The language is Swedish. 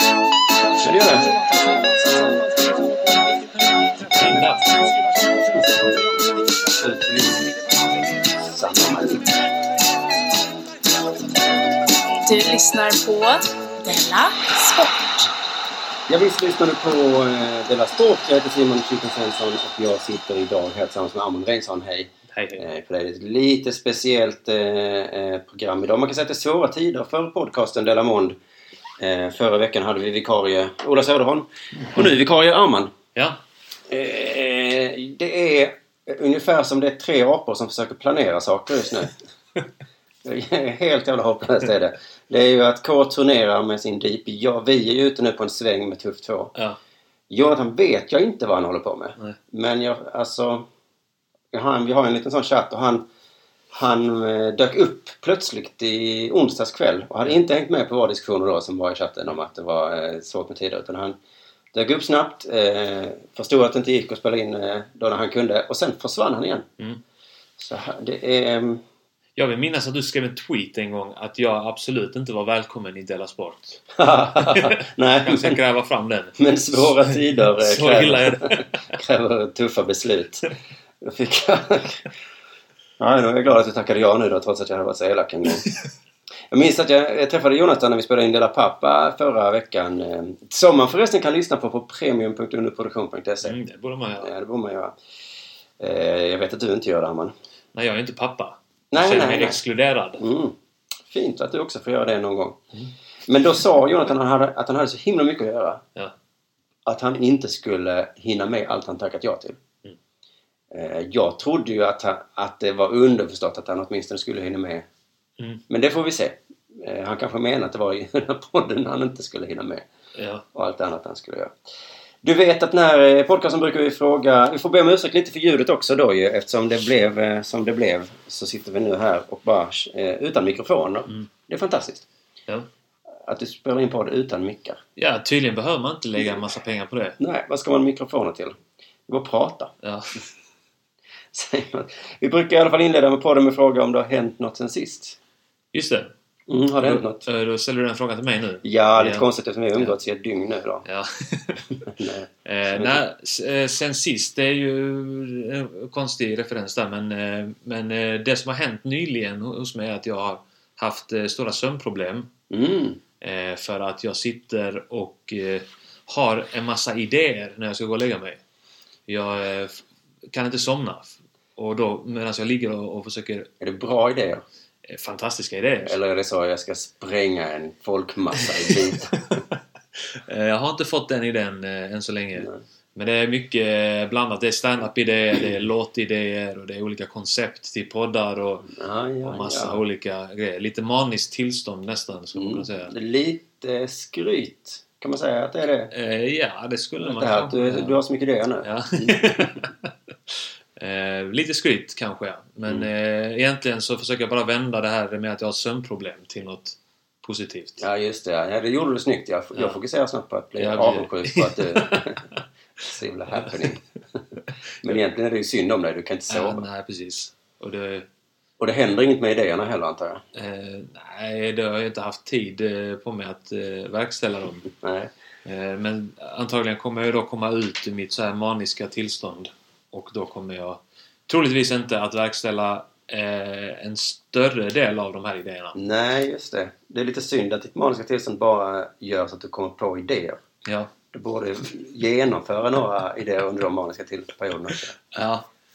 Ja, det gör det. Du lyssnar på Della Sport. Ja, visst lyssnar du på eh, Della Sport. Jag heter Simon Chippen Svensson och jag sitter idag här tillsammans med Amund Reinsson. Hej! Hej, hej. Eh, För det är ett lite speciellt eh, eh, program idag. Man kan säga att det är svåra tider för podcasten Della Mond. Eh, förra veckan hade vi vikarie Ola Söderholm och nu är vikarie Arman. Ja. Eh, det är ungefär som det är tre apor som försöker planera saker just nu. Helt jävla hopplöst är det. Det är ju att K turnerar med sin DP. Ja, vi är ju ute nu på en sväng med Tuff 2. ja. Jonathan vet jag inte vad han håller på med. Nej. Men jag, alltså... Jag har, en- vi har en liten sån chatt och han... Han eh, dök upp plötsligt i onsdags kväll och hade inte hängt med på våra diskussioner då som var i chatten om att det var eh, svårt med tider. Utan han dök upp snabbt, eh, förstod att det inte gick att spela in eh, då när han kunde och sen försvann han igen. Mm. Så ha- det är... ehm, Jag vill minnas att du skrev en tweet en gång att jag absolut inte var välkommen i Della Sport. Nej, Jag ska men, gräva fram den. men svåra tider eh, Så illa är det. kräver tuffa beslut. Då fick jag... Ja, nu är jag glad att jag tackade ja nu då, trots att jag hade varit så elak en gång. Jag minns att jag jag träffade Jonathan när vi spelade in Dela Pappa förra veckan. eh, Som man förresten kan lyssna på på premium.underproduktion.se. Mm, det borde man göra. Ja, det borde man göra. Eh, Jag vet att du inte gör det, Herman. Nej, jag är inte pappa. Nej, jag känner nej, mig nej. exkluderad. Mm. Fint att du också får göra det någon gång. Mm. Men då sa Jonathan att han hade, att han hade så himla mycket att göra. Ja. att han inte skulle hinna med allt han tackat ja till. Eh, Jag trodde ju att, han, att det var underförstått att han åtminstone skulle hinna med. Mm. Men det får vi se. Eh, Han kanske menade att det var i den här podden han inte skulle hinna med Ja. och allt annat han skulle göra. Du vet att när eh, podcasten brukar vi fråga... Vi får be om ursäkt lite för ljudet också då ju eftersom det blev eh, som det blev så sitter vi nu här och bara eh, utan mikrofon. Det är fantastiskt Ja. att du spelar in podd utan mickar. ja, tydligen behöver man inte lägga en massa pengar på det. Nej, vad ska man ha mikrofoner till? Det går att prata. Ja. säger man. Vi brukar i alla fall inleda med podden med fråga om det har hänt något sen sist. Just det. Mm, har det hänt Då, något? eh, då ställer du en fråga till mig nu. Ja, lite Ja. konstigt eftersom vi har umgåtts i ett dygn nu då. Ja. Nej. Eh, nej, s- eh, sen sist, det är ju en konstig referens där men, eh, men eh, det som har hänt nyligen ho- hos mig är att jag har haft eh, stora sömnproblem Mm. eh, för att jag sitter och eh, har en massa idéer när jag ska gå och lägga mig. Jag eh, f- kan inte somna f- och då medan jag ligger och, och försöker Är det bra idéer? eh, fantastiska idéer. Eller är det så att jag ska spränga en folkmassa i bitar? Eh, Jag har inte fått den idén eh, än så länge. Nej. Men det är mycket eh, blandat. Det är stand-up-idéer, det är låtidéer och det är olika koncept till poddar och, Ja, Mm. och ja, massa ja. olika grejer. Lite maniskt tillstånd nästan, skulle man kunna säga. Mm. Lite skryt, kan man säga att det är det? Eh, ja, det skulle man det här, att kanske du, kunna du har så mycket idéer nu. Mm. Ja. eh, lite skryt kanske, ja. Men eh, egentligen så försöker jag bara vända det här med att jag har sömnproblem till något positivt. Ja, just det. Ja, det gjorde du snyggt. Jag, Ja. jag fokuserar snabbt på att bli Ja, det- avundsjuk på att du... så himla happening. Men egentligen är det ju synd om dig. Du kan inte sova. Eh, nej, precis. Och det, Och det händer inget med idéerna heller antar jag? Eh, nej, det har jag inte haft tid eh, på mig att eh, verkställa dem. Nej. Eh, men antagligen kommer jag då komma ut ur mitt så här maniska tillstånd. Och då kommer jag troligtvis inte att verkställa eh, en större del av de här idéerna. Nej, just det. Det är lite synd att ditt maniska tillstånd bara gör så att du kommer på idéer. Ja. Du borde genomföra några idéer under de maniska till- perioderna. också. Ja.